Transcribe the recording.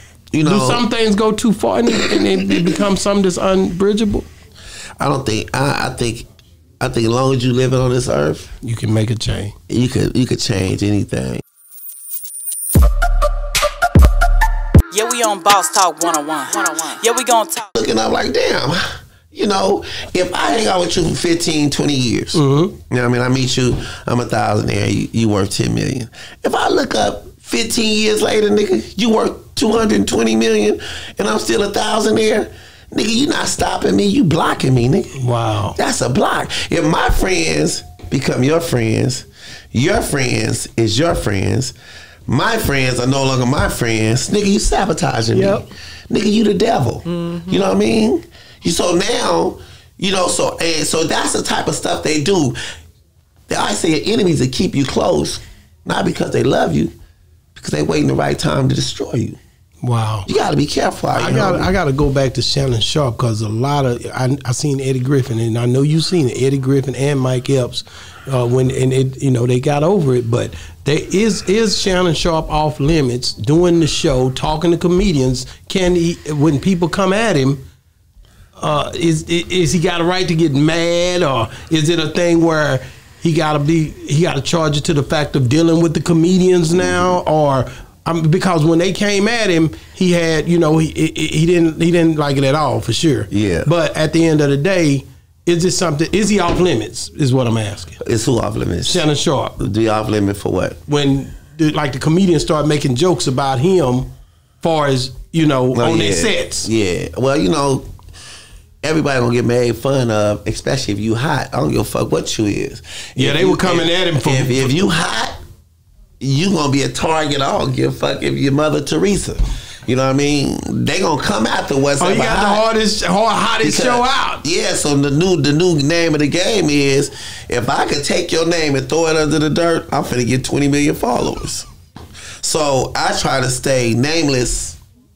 you know, Do some things go too far and, it, and it, it become something that's unbridgeable? I don't think. I, I think. I think as long as you living on this earth, You can make a change. you could you could change anything. Yeah, we on Boss Talk 101. 101. Yeah, we gonna talk. Looking up like, damn. You know, if I hang out with you for 15, 20 years, mm-hmm. you know what I mean? I meet you, I'm a thousandaire, you, you worth 10 million. If I look up 15 years later, nigga, you worth 220 million and I'm still a thousandaire, nigga, you not stopping me, you blocking me, nigga. Wow. That's a block. If my friends become your friends, your friends is your friends, my friends are no longer my friends, nigga, you sabotaging Yep. me. Nigga, you the devil. Mm-hmm. You know what I mean? You so now, you know, so and so that's the type of stuff they do. They I say your enemies that keep you close, not because they love you, because they waiting the right time to destroy you. Wow. You gotta be careful. I got I got to go back to Shannon Sharpe because a lot of I, I seen Eddie Griffin and I know you've seen it Eddie Griffin and Mike Epps uh, when and it you know they got over it but there is is Shannon Sharpe off limits doing the show talking to comedians can he when people come at him uh, is is he got a right to get mad or is it a thing where he got to be he got to charge it to the fact of dealing with the comedians now or um, because when they came at him he had you know he, he he didn't he didn't like it at all for sure Yeah. but at the end of the day is this something is he off limits is what I'm asking Is who off limits. Shannon Sharpe Do you off limit for what? when the, like the comedians start making jokes about him far as you know Oh, on their sets Yeah. Well, you know, everybody gonna get made fun of, especially if you hot. I don't give a fuck what you is. Yeah, If they you- were coming if, at him for- if, if you hot, you gonna be a target. I don't give a fuck if your mother Teresa. You know what I mean? They gonna come after what's oh you got the hardest hard, hottest Because- show out Yeah, so the new the new name of the game is if I could take your name and throw it under the dirt, I'm finna get 20 million followers. So I try to stay nameless